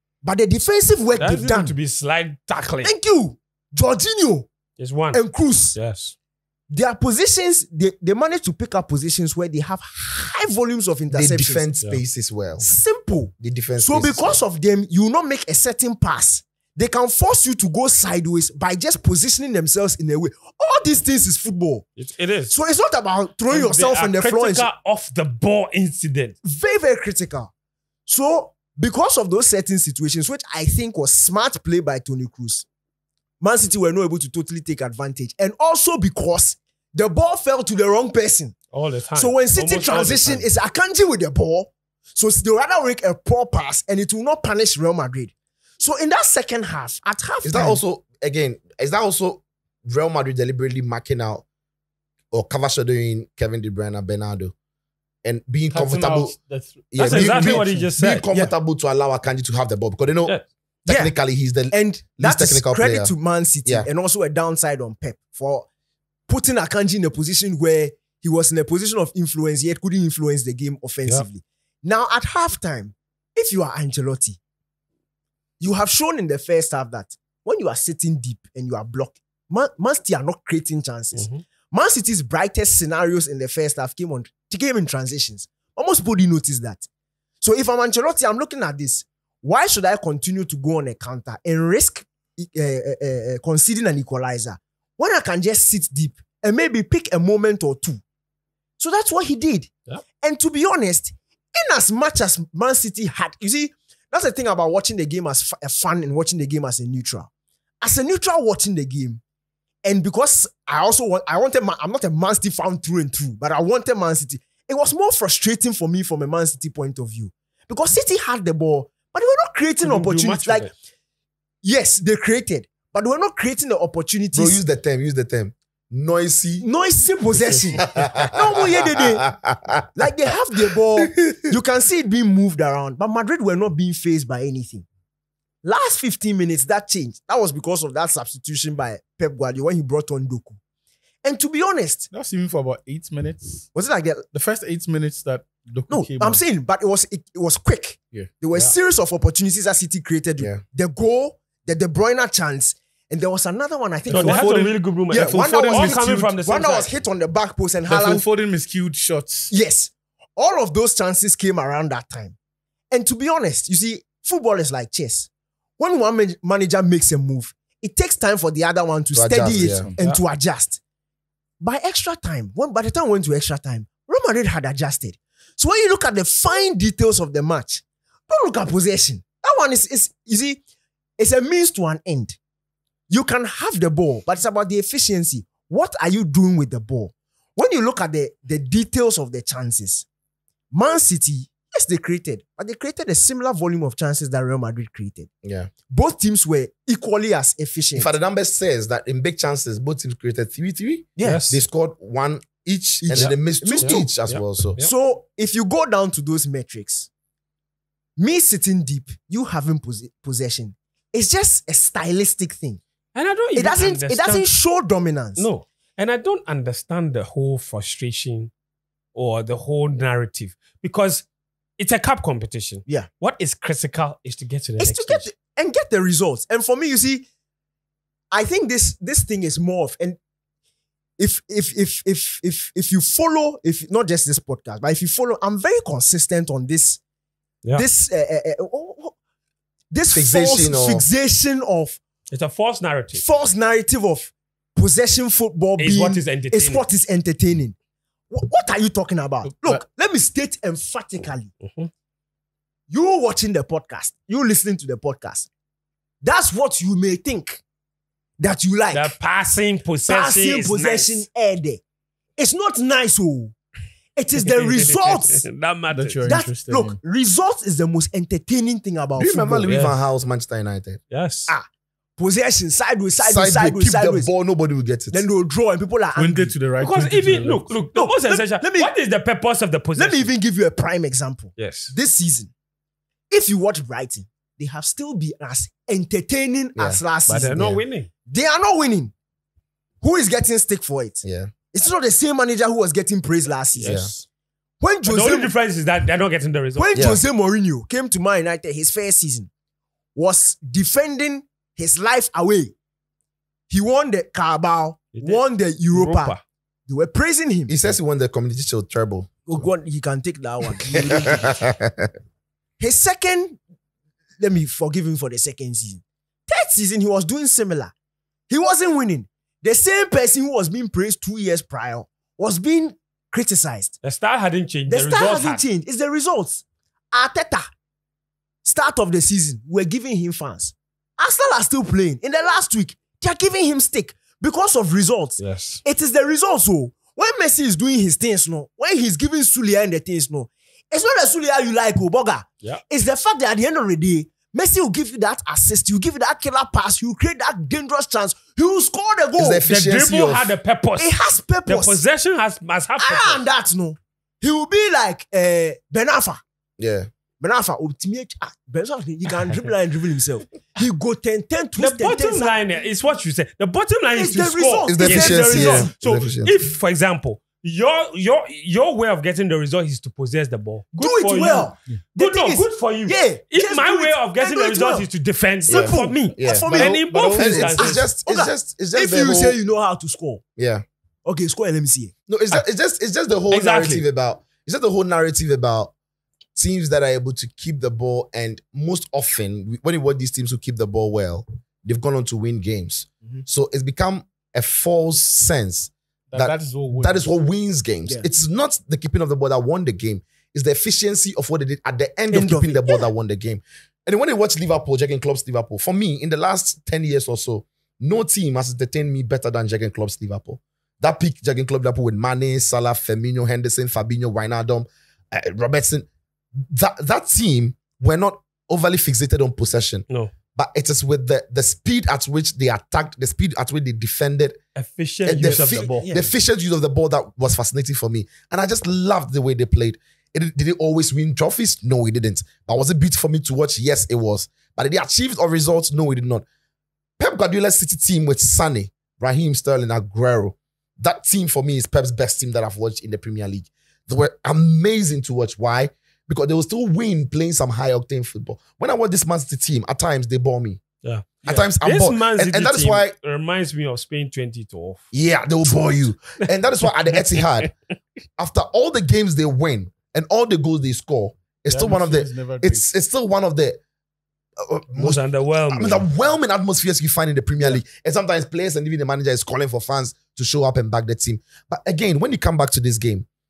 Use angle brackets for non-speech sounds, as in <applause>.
but the defensive work That they've done. to be slide tackling. Thank you, Jorginho It's one. and Kroos. Yes. Their positions, they, they manage to pick up positions where they have high volumes of They interceptions. defend Yeah. spaces well. Simple. They defend So because of them, you will not make a certain pass. They can force you to go sideways by just positioning themselves in a way. All these things is football. It, it is. So it's not about throwing And yourself they on the floor. Critical off the ball incident. very, very critical. So because of those certain situations, which I think was smart play by Tony Cruz, Man City were not able to totally take advantage. And also because the ball fell to the wrong person. All the time. So when City Almost all the transition, time. it's Akanji with the ball. So they rather make a poor pass and it will not punish Real Madrid. So in that second half, at half Is that also again? Is that also Real Madrid deliberately marking out or cover shadowing Kevin De Bruyne and Bernardo, and being Cutting comfortable? out the th- That's being- exactly being- what he just said. Being said. comfortable to allow Akanji to have the ball because they know Yeah. Technically he's the and that's technical credit player. to Man City Yeah. and also a downside on Pep for putting Akanji in a position where he was in a position of influence yet couldn't influence the game offensively. Now at halftime, if you are Ancelotti, you have shown in the first half that when you are sitting deep and you are blocked, Man, Man City are not creating chances. Mhm. Man City's brightest scenarios in the first half came on came in transitions. Almost nobody noticed that. So if I'm Ancelotti, I'm looking at this. Why should I continue to go on a counter and risk uh, uh, uh, conceding an equalizer when I can just sit deep and maybe pick a moment or two? So that's what he did. Yeah. And to be honest, in as much as Man City had, you see, that's the thing about watching the game as a fan and watching the game as a neutral. As a neutral watching the game, and because I also want, I wanted, I'm not a Man City fan through and through, but I wanted Man City. It was more frustrating for me from a Man City point of view because City had the ball, but they were not creating Couldn't opportunities. Like, yes, they created, but they were not creating the opportunities. bro. Use the term. Use the term. Noisy. noisy possession. <laughs> no more here they did. Like they have the ball, you can see it being moved around, but Madrid were not being faced by anything. Last 15 minutes, that changed. That was because of that substitution by Pep Guardiola when he brought on Doku. And to be honest, That's even for about eight minutes. was it like that? The first eight minutes that Doku No, I'm on. saying, but it was it, it was quick. Yeah. There were a series of opportunities that City created. Yeah. The goal, the De Bruyne chance, and there was another one. I think. No, it they had Foden- some really good movement. yeah, one that Foden was coming from the same one that was hit on the back post and The Phil Haaland. Foden miscued shots. Yes, all of those chances came around that time. And to be honest, you see, football is like chess. When one man- manager makes a move, it takes time for the other one to, To steady adjust, it yeah. and Yeah. to adjust. By extra time, when by the time we went to extra time, Real Madrid had adjusted. So when you look at the fine details of the match, don't look at possession. That one is, is you see, it's a means to an end. You can have the ball, but it's about the efficiency. What are you doing with the ball? When you look at the, the details of the chances, Man City, yes, they created, but they created a similar volume of chances that Real Madrid created. Yeah. Both teams were equally as efficient. In fact, the number says that in big chances, both teams created 3 3. Yes. They scored one each, and Each. then they missed two, Missed two. each as Yeah. well. So Yeah. So if you go down to those metrics, me sitting deep, you having pos- possession, it's just a stylistic thing. And I don't It doesn't. It doesn't show dominance. No. And I don't understand the whole frustration or the whole narrative because it's a cup competition. Yeah. What is critical is to get to the it's next to get stage. the- and get the results. And for me, you see, I think this this thing is more of and if if if if if if you follow if not just this podcast, but if you follow, I'm very consistent on this Yeah. this uh, uh, uh, oh, this Fixation false or- fixation of It's a false narrative. false narrative of possession football Is being what is entertaining. is what is entertaining. Wh- What are you talking about? Look, but- let me state emphatically. Mhm. You watching the podcast, you listening to the podcast. That's what you may think that you like. The passing possession Passing is possession nice. air there. It's not nice, oh. It is the <laughs> results. that That you're that interested look, in. results is the most entertaining thing about do you remember football. Louis yeah. Van Gaal's Manchester United? Yes. Ah, Possession, sideways, sideways, Sideway, sideways, keep sideways. the ball, nobody will get it. Then they'll draw and people are Went angry. it to the right. because went it to even the look, left. look, the No, most let- essential. let me- what is the purpose of the possession? Let me even give you a prime example. Yes. this season, if you watch Brighton, they have still been as entertaining Yeah, as last But they're season. not Yeah. winning. They are not winning. Who is getting stick for it? yeah. It's not the same manager who was getting praise last season. Yes. When But the only Jose, difference is that they're not getting the result. when Yeah. Jose Mourinho came to Man United his first season, was defending his life away. He won the Carabao, won the Europa. Europa. They were praising him. He says he won the community shield treble. Oh, God, he can take that one. He will take it. His second, let me forgive him for the second season. Third season, he was doing similar. He wasn't winning. The same person who was being praised two years prior was being criticized. The style hadn't changed. The, The, style hasn't had. changed. It's the results. Arteta, start of the season, we're giving him fans. Arsenal are still playing. In the last week, they are giving him stick because of results. Yes. It is the results. So when Messi is doing his things, no, when he's giving Sulia and the things, no, it's not the Sulia you like, oh, Boga. Yeah. It's the fact that at the end of the day, Messi will give you that assist, you give you that killer pass, you create that dangerous chance, he will score the goal. The The efficiency dribble of had a purpose. it has The purpose. possession has must have Other purpose. than that, no, he will be like uh, Ben Arfa. yeah. Ben Arfa, ultimate, ah, Ben Arfa, he can dribble and dribble himself. <laughs> He go 10 10 twist The 10 bottom 10 line is what you said. The bottom line is to the score. result. It's the Yes, the efficiency. result. Yeah. So the efficiency. if, for example, your your your way of getting the result is to possess the ball. Good Do it for well. You. The Good, no, is- good for you. Yeah, If my way it of getting the result well. is to defend, Simple. good for me. Yeah. for me. And in both the It's, it's just, it's Okay. just, it's just If the you whole, say you know how to score, yeah. okay, score and let me see. No, it's just, it's just, it's just the whole Exactly. narrative about, it's just the whole narrative about teams that are able to keep the ball, and most often when you watch these teams who keep the ball well, they've gone on to win games. Mhm. So it's become a false sense That, that- is what that is what wins games. Yeah. It's not the keeping of the ball that won the game. It's the efficiency of what they did at the end, End of of keeping it, the ball that won the game. And when I watch Liverpool, Jurgen Klopp's Liverpool, for me, in the last 10 years or so, no team has entertained me better than Jurgen Klopp's Liverpool. That peak Jurgen Klopp Liverpool with Mane, Salah, Firmino, Henderson, Fabinho, Wijnaldum, uh, Robertson. That, that team were not overly fixated on possession. No. But it is with the, the speed at which they attacked, the speed at which they defended, efficient and the use of the ball. the efficient use of the ball that was fascinating for me. And I just loved the way they played. It, did it always win trophies? No, it didn't. But was it beautiful for me to watch? Yes, it was. But did they achieve or results? No, it did not. Pep Guardiola's City team with Sane, Raheem Sterling, Aguero. That team for me is Pep's best team that I've watched in the Premier League. They were amazing to watch. Why? Because they will still win playing some high octane football. When I watch this Man City team, at times they bore me. Yeah. At times I'm This bored. Man And, and that is why, reminds me of Spain 2012. yeah, they will bore you. <laughs> And that is why at the Etihad, <laughs> after all the games they win and all the goals they score, it's still one of the It's it's still one of the uh, uh, Most most I underwhelming. mean, the atmospheres you find in the Premier League. And sometimes players and even the manager is calling for fans to show up and back the team. But again, when you come back to this game,